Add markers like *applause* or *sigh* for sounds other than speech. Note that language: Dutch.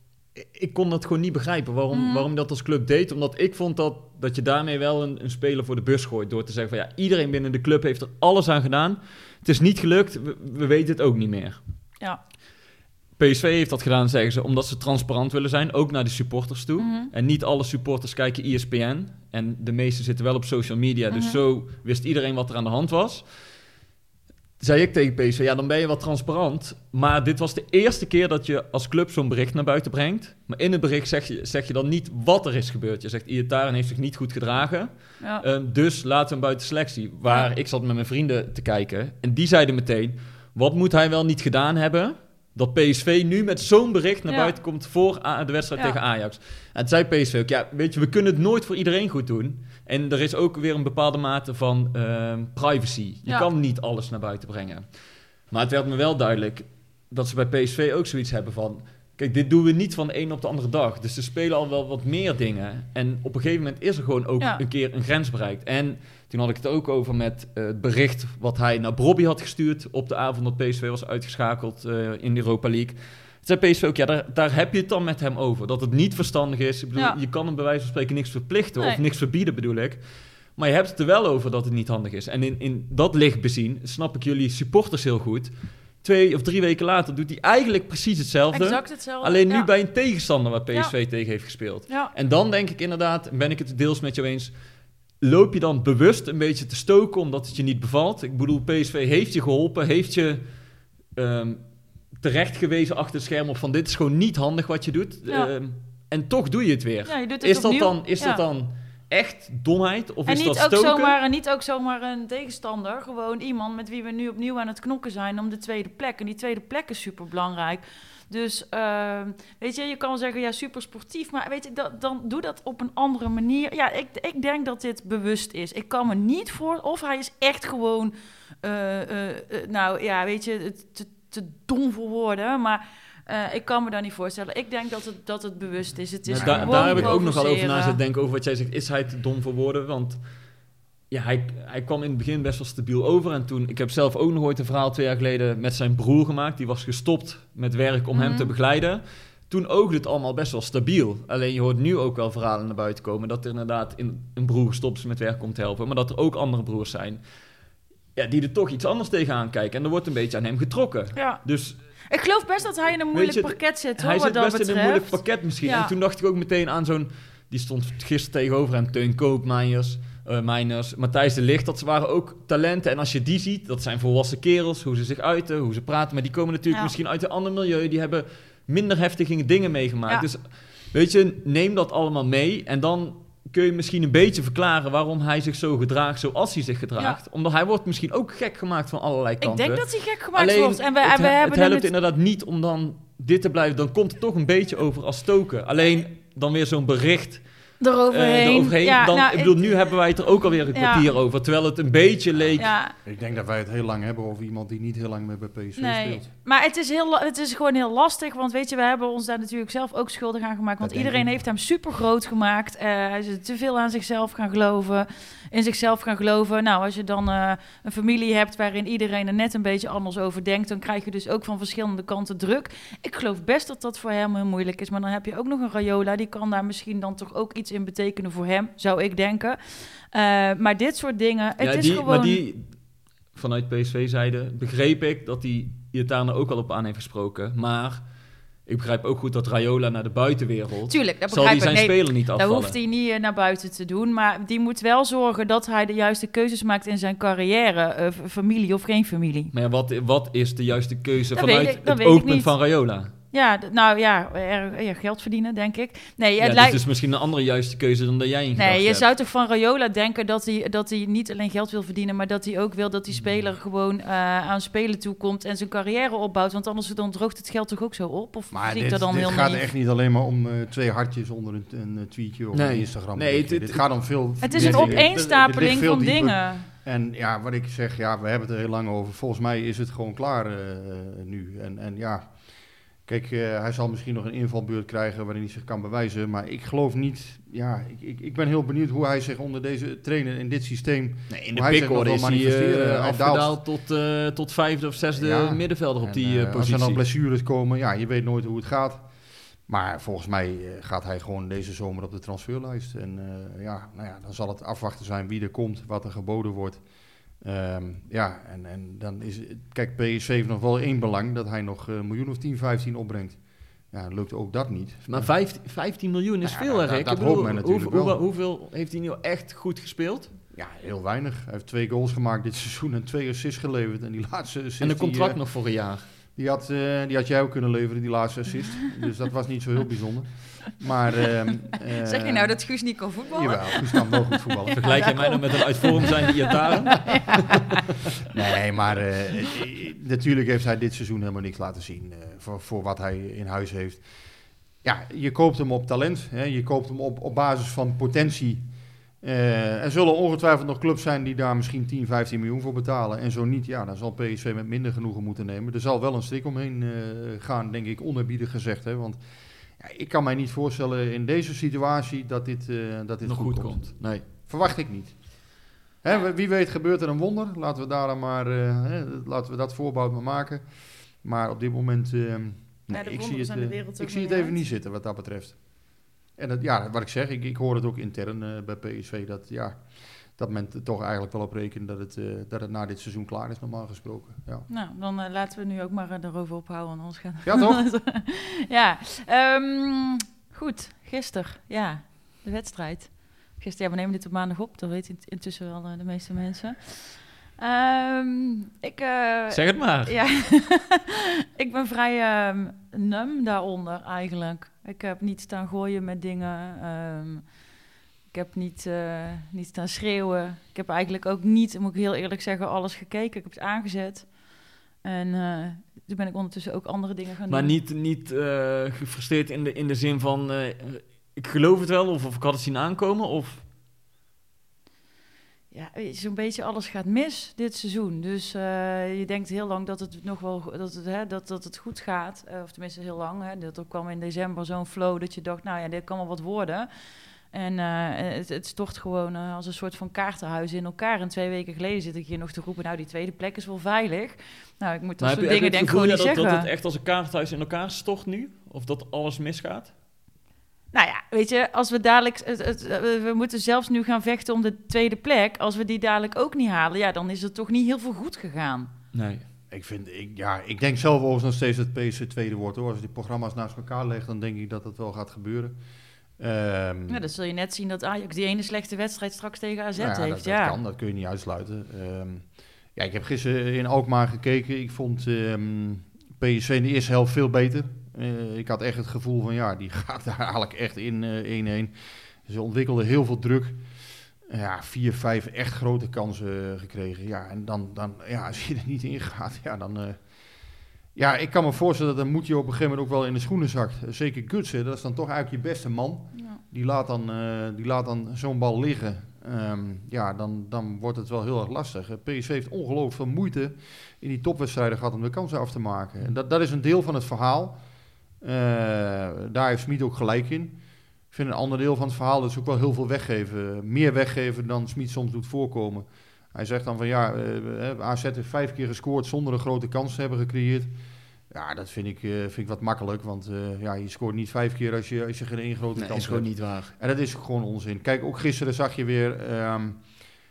ik- kon dat gewoon niet begrijpen waarom, Mhm. waarom dat als club deed. Omdat ik vond dat, dat je daarmee wel een, een speler voor de bus gooit. Door te zeggen van ja, iedereen binnen de club heeft er alles aan gedaan. Het is niet gelukt, we, we weten het ook niet meer. Ja. PSV heeft dat gedaan, zeggen ze, omdat ze transparant willen zijn, ook naar de supporters toe. Mhm. En niet alle supporters kijken ESPN. En de meeste zitten wel op social media, dus Mhm. zo wist iedereen wat er aan de hand was. Zei ik tegen PSV, ja, dan ben je wat transparant. Maar dit was de eerste keer dat je als club zo'n bericht naar buiten brengt. Maar in het bericht zeg je, zeg je dan niet wat er is gebeurd. Je zegt, Iataren heeft zich niet goed gedragen. ja. Ehm, dus laten we hem buiten selectie. Waar Ja. ik zat met mijn vrienden te kijken. En die zeiden meteen, wat moet hij wel niet gedaan hebben... dat PSV nu met zo'n bericht naar Ja. buiten komt voor de wedstrijd Ja. tegen Ajax. En toen zei PSV ook, ja, weet je, we kunnen het nooit voor iedereen goed doen. En er is ook weer een bepaalde mate van ehm, privacy. Je Ja. kan niet alles naar buiten brengen. Maar het werd me wel duidelijk dat ze bij PSV ook zoiets hebben van... Kijk, dit doen we niet van de een op de andere dag. Dus ze spelen al wel wat meer dingen. En op een gegeven moment is er gewoon ook een keer een grens bereikt. En toen had ik het ook over met eh, het bericht wat hij naar Bobby had gestuurd... op de avond dat PSV was uitgeschakeld eh, in de Europa League. Toen zei PSV ook, ja, daar, daar heb je het dan met hem over. Dat het niet verstandig is. Ik bedoel, Ja. je kan hem bij wijze van spreken niks verplichten of niks verbieden, bedoel ik. Maar je hebt het er wel over dat het niet handig is. En in, in dat licht bezien snap ik jullie supporters heel goed. Twee of drie weken later doet hij eigenlijk precies hetzelfde. Exact hetzelfde. Alleen nu ja. bij een tegenstander waar PSV tegen heeft gespeeld. Ja. En dan denk ik inderdaad, en ben ik het deels met jou eens... loop je dan bewust een beetje te stoken omdat het je niet bevalt? Ik bedoel, PSV heeft je geholpen, heeft je ehm, terecht gewezen achter het scherm... op van dit is gewoon niet handig wat je doet. Ja. Ehm, en toch doe je het weer. Ja, je doet het is dat, dan, is Ja. dat dan echt domheid? Of En is niet dat ook, stoken? zomaar, en niet ook zomaar een tegenstander. Gewoon iemand met wie we nu opnieuw aan het knokken zijn om de tweede plek. En die tweede plek is super belangrijk. Dus ehm, weet je, je kan zeggen, ja, super sportief. Maar weet je, dat, dan doe dat op een andere manier. Ja, ik, ik denk dat dit bewust is. Ik kan me niet voor. Of hij is echt gewoon. eh, eh, eh, nou ja, weet je, te, te dom voor woorden. Maar. ik kan me daar niet voorstellen. Ik denk dat het, dat het bewust is. Het is Nou, daar- heb ik ook nog wel over na zitten denken over wat jij zegt. Is hij te dom voor woorden? Want ja, hij, hij kwam in het begin best wel stabiel over. En toen, ik heb zelf ook nog ooit een verhaal twee jaar geleden met zijn broer gemaakt. Die was gestopt met werk om hem Mhm. te begeleiden. Toen oogde het allemaal best wel stabiel. Alleen je hoort nu ook wel verhalen naar buiten komen dat er inderdaad in, een broer gestopt is met werk om te helpen. Maar dat er ook andere broers zijn. Ja, die er toch iets anders tegenaan kijken. En er wordt een beetje aan hem getrokken. Ja. Dus Ik geloof best dat hij in een moeilijk je, pakket zit, hoor, hij wat zit best betreft. in een moeilijk pakket misschien. Ja. En toen dacht ik ook meteen aan zo'n... Die stond gisteren tegenover hem, Teun Koopmeijers, Meiners, Matthijs de Ligt. Dat waren ook talenten. En als je die ziet, dat zijn volwassen kerels. Hoe ze zich uiten, hoe ze praten. Maar die komen natuurlijk Ja. misschien uit een ander milieu. Die hebben minder heftige dingen meegemaakt. Ja. Dus weet je, neem dat allemaal mee. En dan kun je misschien een beetje verklaren waarom hij zich zo gedraagt zoals hij zich gedraagt. Omdat hij wordt misschien ook gek gemaakt van allerlei Ik kanten. denk dat hij gek gemaakt Alleen, wordt. En we, het, en we he- hebben het helpt het- inderdaad niet om dan dit te blijven. Dan komt het toch een beetje over als stoken. Alleen dan weer zo'n bericht eroverheen. eroverheen. Ja, dan, nou, ik bedoel, nu hebben wij het er ook alweer een Ja. kwartier over. Terwijl het een beetje leek... Ja, Ik denk dat wij het heel lang hebben over iemand die niet heel lang meer bij PSV nee. speelt. Maar het is, heel, het is gewoon heel lastig. Want weet je, we hebben ons daar natuurlijk zelf ook schuldig aan gemaakt. Want iedereen heeft hem super groot gemaakt. Eh, hij is te veel aan zichzelf gaan geloven. In zichzelf gaan geloven. Nou, als je dan eh, een familie hebt waarin iedereen er net een beetje anders over denkt. Dan krijg je dus ook van verschillende kanten druk. Ik geloof best dat dat voor hem heel moeilijk is. Maar dan heb je ook nog een Rayola. Die kan daar misschien dan toch ook iets in betekenen voor hem, zou ik denken. Eh, maar dit soort dingen, het Ja, is die, gewoon... Maar die, vanuit PSV-zijde, begreep ik dat hij nou ook al op aan heeft gesproken. Maar ik begrijp ook goed dat Rayola naar de buitenwereld... Tuurlijk, dat zal die begrijp zijn Nee, speler niet afvallen. hoeft hij niet eh, naar buiten te doen. Maar die moet wel zorgen dat hij de juiste keuzes maakt in zijn carrière. eh, familie of geen familie. Maar ja, wat, wat is de juiste keuze Dat vanuit ik- dat het oogpunt van Rayola? Ja, nou ja, er, ja, geld verdienen, denk ik. Nee, het dat lijkt... is dus misschien een andere juiste keuze dan dat jij in gedachten Nee, je hebt. zou toch van Rayola denken dat hij, dat hij niet alleen geld wil verdienen, maar dat hij ook wil dat die speler gewoon eh, aan spelen toekomt en zijn carrière opbouwt. Want anders dan droogt het geld toch ook zo op? Of Maar zie ik dit, dat dan dit heel gaat echt niet alleen maar om eh, twee hartjes onder een, een eh, tweetje of Nee. een Instagram. Nee, het- dit gaat om veel Het is een opeenstapeling van dieper. dingen. En ja, wat ik zeg, ja, we hebben het er heel lang over. Volgens mij is het gewoon klaar eh, nu. En, en ja, kijk, eh, hij zal misschien nog een invalbeurt krijgen waarin hij zich kan bewijzen. Maar ik geloof niet, ja, ik, ik, ik ben heel benieuwd hoe hij zich onder deze trainer in dit systeem... Nee, in de pickorde is hij Hij afgedaald tot, eh, tot vijfde of zesde Ja. middenvelder op En, die eh, Als er positie. dan blessures komen, ja, je weet nooit hoe het gaat. Maar volgens mij gaat hij gewoon deze zomer op de transferlijst. En ja, nou ja, dan zal het afwachten zijn wie er komt, wat er geboden wordt. Ehm, ja, en, en dan is kijk, PSV heeft nog wel één belang, dat hij nog een miljoen of 10, 15 opbrengt. Ja, lukt ook dat niet. Maar 15, 15 miljoen is Ja, veel, hè? Rick? dat Ik bedoel, hoopt men natuurlijk hoe- hoe- wel. hoeveel heeft hij nu echt goed gespeeld? Ja, heel weinig. Hij heeft twee goals gemaakt dit *laughs* seizoen en twee assists geleverd. En die laatste assist En een contract eh, nog voor een jaar. Die had, eh, die had jij ook kunnen leveren, die laatste assist. *laughs* dus dat was niet zo heel bijzonder. Maar, ehm, eh, Zeg je nou dat Guus niet kan voetballen? Jawel, Guus kan wel goed voetballen. *laughs* Vergelijk jij mij nou met een uit vorm zijnde Iataren? *laughs* Nee, maar eh, eh, natuurlijk heeft hij dit seizoen helemaal niks laten zien eh, voor, voor wat hij in huis heeft. Ja, je koopt hem op talent. Hè? Je koopt hem op, op basis van potentie. Eh, er zullen ongetwijfeld nog clubs zijn die daar misschien 10, 15 miljoen voor betalen. En zo niet, ja, dan zal PSV met minder genoegen moeten nemen. Er zal wel een strik omheen eh, gaan, denk ik, onerbiedig gezegd. Hè? Want ja, ik kan mij niet voorstellen in deze situatie dat dit, eh, dat dit Nog goed, goed komt. komt. Nee, verwacht ik niet. Hè, wie weet gebeurt er een wonder. Laten we daar dan maar, eh, hè, laten we dat voorbouw maar maken. Maar op dit moment, nee, ik zie het, ik zie het even niet zitten wat dat betreft. En dat, ja, wat ik zeg, ik, ik hoor het ook intern eh, bij PSV dat, ja, dat men er toch eigenlijk wel op rekent dat het, eh, dat het na dit seizoen klaar is, normaal gesproken. Ja, Nou, dan eh, laten we nu ook maar erover ophouden, anders gaan ja toch? *laughs* ja, ehm, goed. Gisteren, ja, de wedstrijd. Gisteren, ja, we nemen dit op maandag op. Dat weten int- intussen wel de meeste mensen. Ehm, ik, eh, Zeg het maar. ja, *laughs* ik ben vrij ehm num daaronder eigenlijk. Ik heb niet staan gooien met dingen. ehm, ik heb niet, eh, niet staan schreeuwen. Ik heb eigenlijk ook niet, moet ik heel eerlijk zeggen, alles gekeken. Ik heb het aangezet. En eh, toen ben ik ondertussen ook andere dingen gaan Maar doen. niet, niet eh, gefrustreerd in de, in de zin van... ik geloof het wel, of, of ik had het zien aankomen, of... Ja, je, zo'n beetje alles gaat mis dit seizoen. Dus eh, je denkt heel lang dat het nog wel dat het, hè, dat, dat het goed gaat. Eh, of tenminste heel lang. Hè. Dat er kwam in december zo'n flow dat je dacht, nou ja, dit kan wel wat worden. En eh, het, het stort gewoon eh, als een soort van kaartenhuis in elkaar. En twee weken geleden zit ik hier nog te roepen, nou die tweede plek is wel veilig. Nou, ik moet dat Maar soort heb dingen denk ik gewoon niet dat, zeggen. dat het echt als een kaarthuis in elkaar stort nu? Of dat alles misgaat? Nou ja, weet je, als we dadelijk. Het, het, eh, we moeten zelfs nu gaan vechten om de tweede plek. Als we die dadelijk ook niet halen, ja, dan is er toch niet heel veel goed gegaan. Nee. Ik, vind, ik, ja, ik denk zelf overigens nog steeds dat PSV tweede wordt. Hoor. Als die programma's naast elkaar leggen, dan denk ik dat dat wel gaat gebeuren. Ehm, Ja, dan zul je net zien dat Ajax die ene slechte wedstrijd straks tegen AZ Nou ja, heeft. Dat, ja. dat kan, dat kun je niet uitsluiten. Ehm, ja, ik heb gisteren in Alkmaar gekeken. Ik vond ehm, PSV in de eerste helft veel beter. Eh, ik had echt het gevoel van, ja, die *laughs* gaat daar eigenlijk echt in eh, 1-1. Ze ontwikkelden heel veel druk. Ja, vier, vijf echt grote kansen eh, gekregen. Ja, en dan, dan ja, *laughs* als je er niet in gaat, ja, dan... eh, ja, ik kan me voorstellen dat dan moet je op een gegeven moment ook wel in de schoenen zakt. Zeker Guts, hè, dat is dan toch eigenlijk je beste man. Ja. Die laat dan, eh, die laat dan zo'n bal liggen. Ehm, ja, dan, dan wordt het wel heel erg lastig. Eh, PSV heeft ongelooflijk veel moeite in die topwedstrijden gehad om de kansen af te maken. En dat, dat is een deel van het verhaal. Eh, daar heeft Smit ook gelijk in. Ik vind een ander deel van het verhaal dat ze ook wel heel veel weggeven. Meer weggeven dan Smit soms doet voorkomen. Hij zegt dan van ja, eh, eh, AZ heeft vijf keer gescoord zonder een grote kans te hebben gecreëerd. Ja, dat vind ik, vind ik wat makkelijk. Want ja, je scoort niet vijf keer als je, als je geen één grote kans hebt. niet waar. En dat is gewoon onzin. Kijk, ook gisteren zag je weer. ehm,